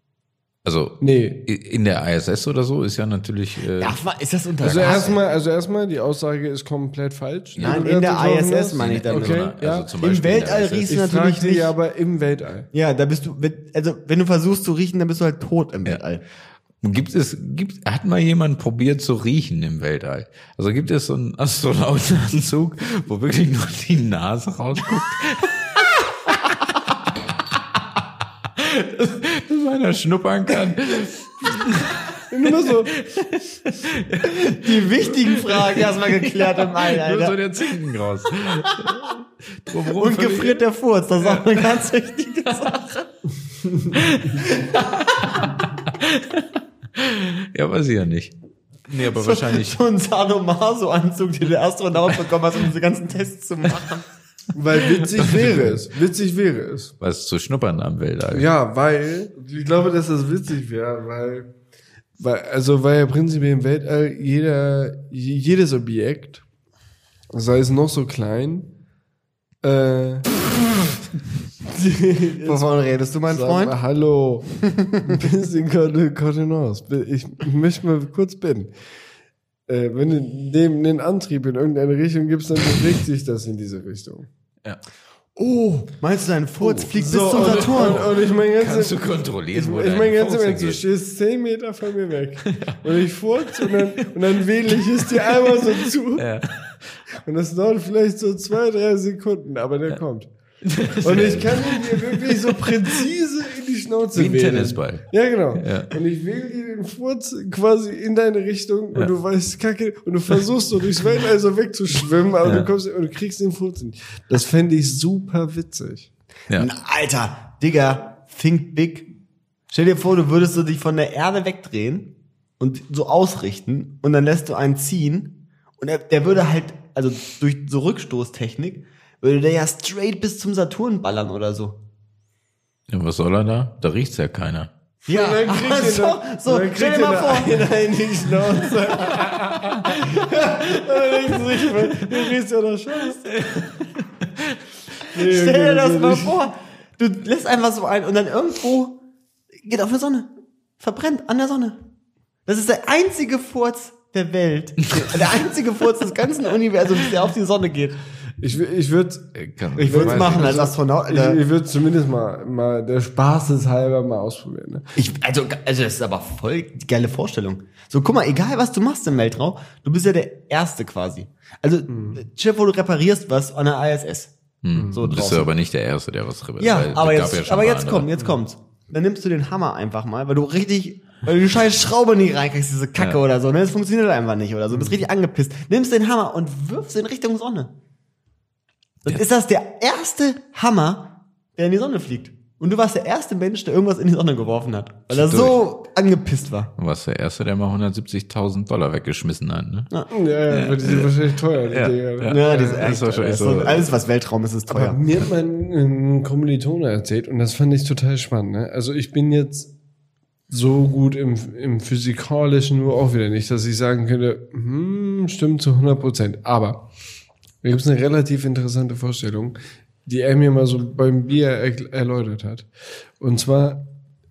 Also Nee. in der ISS oder so ist ja natürlich. Äh, Ach, wa- ist das unter Also Gas? erstmal, also erstmal, die Aussage ist komplett falsch. die Nein, du in der gerade getroffen ISS hast. meine ich damit. Okay, also ja. zum Im Beispiel in der Weltall ISS. riechst du Ich natürlich fragte nicht. ja aber im Weltall. Ja, da bist du, mit- also wenn du versuchst zu riechen, dann bist du halt tot im Weltall. Gibt es, gibt, hat mal jemand probiert zu riechen im Weltall? Also gibt es so einen Astronautenanzug, wo wirklich nur die Nase rausguckt? dass, dass einer schnuppern kann. Nur so, Die wichtigen Fragen erstmal geklärt im All, Nur so Alter. der Zinken raus. Drumherum Und völlig- gefriert der Furz, das ist auch eine ganz wichtige Sache. Ja, weiß ich ja nicht. Nee, aber wahrscheinlich. So ein Sadomaso-Anzug, den der Astronaut bekommen hat, um diese ganzen Tests zu machen. weil witzig wäre es. Witzig wäre es. Was zu schnuppern am Weltall. Ja, weil ich glaube, dass das witzig wäre, weil, weil also weil ja prinzipiell im Weltall jeder je- jedes Objekt, sei es noch so klein, äh, Wovon redest du, mein sag mal, hallo, ein bisschen Kon- Kontenance. Ich möchte mal kurz bitten. Äh, wenn du dem den Antrieb in irgendeine Richtung gibst, dann bewegt sich das in diese Richtung. Oh, meinst du, dein Furz fliegt bis zum und, Saturn? und, und ich mein ganz Kannst du im- kontrollieren, wo Ich dein meine ganz im Fuß Ernst, du hingeht? stehst 10 Meter von mir weg und ich furze und dann, und dann wähle ich es dir einmal so zu Ja. und das dauert vielleicht so zwei, drei Sekunden, aber der kommt. Und ich kann ihn dir wirklich so präzise in die Schnauze Wie ein wählen. Tennisball. Ja, genau. Ja. Und ich wähle dir den Furz quasi in deine Richtung und du weißt, kacke, und du versuchst so durchs Weltall so wegzuschwimmen, aber du kommst und du kriegst den Furz nicht. Das fände ich super witzig. Ja. Na, Alter, Digga, think big. Stell dir vor, du würdest so dich von der Erde wegdrehen und so ausrichten und dann lässt du einen ziehen und er, der würde halt, also durch so Rückstoßtechnik, würde der ja straight bis zum Saturn ballern oder so. ja. Was soll er da? Da riecht's ja keiner. Ja, Und dann kriegt ihr so, da- so, und dann stell dir kriegt ihr mal da vor. einer in die Schnauze. Und dann denkst du dich, du riechst ja noch scheiße. Nee, Stell dir Junge, das so mal nicht. vor. Du lässt einfach so ein und dann irgendwo geht auf eine Sonne. Verbrennt an der Sonne. Das ist der einzige Furz der Welt. der einzige Furz des ganzen Universums, der auf die Sonne geht. Ich, wü- ich würde Äh, Kann, Ich würde weiß es machen nicht, als also- Astronaut. äh, ich, Alter. ich würde zumindest mal, mal der Spaßeshalber mal ausprobieren. Ne? Ich, also, also, das ist aber voll die geile Vorstellung. So, guck mal, egal was du machst im Weltraum, du bist ja der Erste quasi. Also, Chef, wo du reparierst was an der ISS. So Hm. Du bist draußen. ja aber nicht der Erste, der was rebelliert. Ja, aber jetzt, aber jetzt komm, jetzt kommt's. Dann nimmst du den Hammer einfach mal, weil du richtig, weil du die scheiß Schraube nicht reinkriegst, diese Kacke Ja. Mhm. oder so, ne? Das funktioniert einfach nicht oder so. Du bist richtig angepisst. Nimmst den Hammer und wirfst ihn Richtung Sonne. Dann ist das der erste Hammer, der in die Sonne fliegt. Und du warst der erste Mensch, der irgendwas in die Sonne geworfen hat. Weil er Durch. so angepisst war. Du warst der Erste, der mal 170.000 Dollar weggeschmissen hat, ne? Ja, ja, weil die sind wahrscheinlich teuer, die ja, Dinger. ne? ja. Ja, das ist das echt, war schon Alter. echt so, so. alles, was Weltraum ist, ist Aber teuer. mir hat mein ähm, Kommilitone erzählt und das fand ich total spannend. Ne? Also ich bin jetzt so gut im, im Physikalischen nur auch wieder nicht, dass ich sagen könnte, hm, stimmt zu 100 Prozent. Aber da gibt es eine relativ interessante Vorstellung, die er mir mal so beim Bier erkl- erläutert hat. Und zwar,